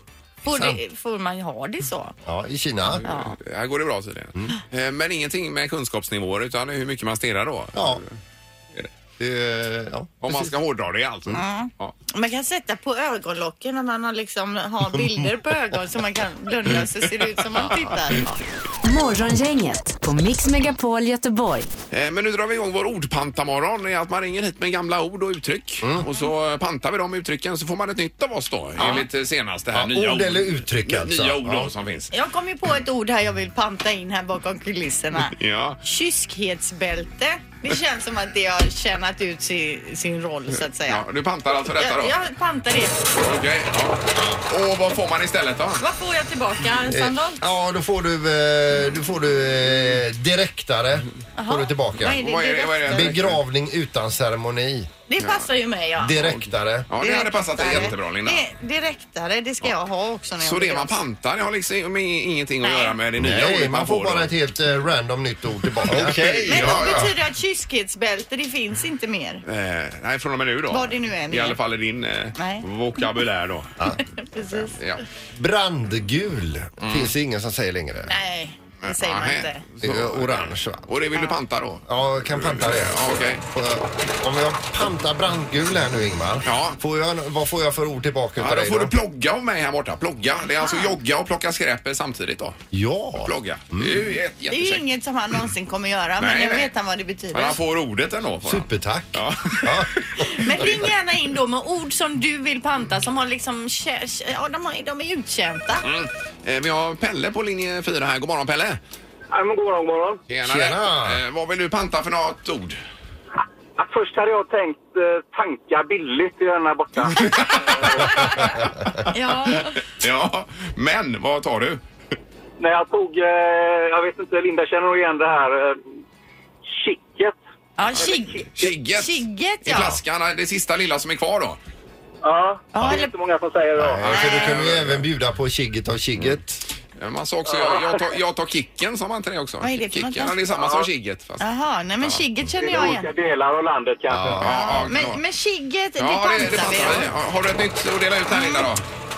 Får, det, får man ha det så? Ja, i Kina. Ja. Här går det bra tydligen. Mm. Eh, Men ingenting med kunskapsnivåer utan hur mycket man stirrar då? Ja. Är det? Eh, ja. Om man ska hårdra det alltså. Mm. Ja. Man kan sätta på ögonlocken när man har, liksom, har bilder på ögon så man kan blunda så ser det ut som man tittar. Morgongänget på Mix Megapol Göteborg. Eh, Men nu drar vi igång vår ordpantamorgon. Det är Att man ringer hit med gamla ord och uttryck Mm. och så eh, pantar vi de uttrycken så får man ett nytt av oss då enligt eh, senaste här. Ja, ord eller uttryck, Nya alltså. ord då, Ja. som finns. Jag kom ju på ett ord här jag vill panta in här bakom kulisserna. Ja. Kyskhetsbälte. Det känns som att det har tjänat ut sin, sin roll så att säga. Ja, du pantar alltså detta då? Jag, jag pantar det. Okej. Ja. Och vad får man istället då? Vad får jag tillbaka? Eh, En sandal? ja, då får du, eh, då får du eh, direktare får du tillbaka. Vad är det? Vad är det- vad är det? Begravning utan ceremoni. Det passar ju mig ja. Direktare. Ja, det hade passat dig Direktare. jättebra Linda. Det, direktare, det ska jag ha också när jag Så blir det man gross. pantar det har liksom ingenting att Nej. göra med det nya Nej, ordet man får då? bara ett helt eh, random nytt ord tillbaka. Okej. Men Ja, vad ja. betyder att kyskhetsbälte, det finns inte mer? Eh, nej, från och med nu då. Vad det nu är nu. I alla fall i din eh, Nej. vokabulär då. Precis. Ja. Mm. Brandgul finns det ingen som säger längre. Nej. Det säger man Nähä. inte. Det är orange va? Och det vill du panta då? Ja, jag kan panta det. Ja, okej. Får- Om jag pantar brandgul här nu Ingmar, Ja. får jag, vad får jag för ord tillbaka Ja, utav då dig får då? du plogga av mig här borta. Plogga. Det är alltså Ah. jogga och plocka skräp samtidigt då. Ja, Plogga. Mm. Det är ju jät- Det är ju jättekäckt. inget som han någonsin kommer göra, men Nej, nu nej. vet han vad det betyder. Men han får ordet ändå. Får han. supertack. Ja. Ja. Men ring gärna in då med ord som du vill panta som har liksom... kä- kä- Ja, de, har, de är uttjänta. Mm. Eh, Vi har Pelle på linje 4 här. God morgon Pelle! Ja, men god morgon, god morgon. Tjena. Eh, Vad vill du panta för något ord? Ja, Först hade jag tänkt eh, tanka billigt i den här borta. Ja. Ja, men vad tar du? När jag tog, eh, jag vet inte, Linda känner nog igen det här, eh, chicket. Ja, chig... Chigget. Chigget, I ja. flaskan, det sista lilla som är kvar då. Ja, Ja, det eller- är inte många som säger det. Nej, för du kunde ju även bjuda på chigget av chigget. Eh, Man sa också, jag, jag, tar, jag tar kicken, sa man inte det också? Vad är det för något? kicken, ja, det är samma som chigget. Fast. Ja, Jaha, nej men chigget Det känner är jag olika igen. delar av landet kanske. ja, ja, kan vara. Men, men chigget, det ja det, det pantar passar vi. dig. Har du ett nytt att dela ut här Linda då?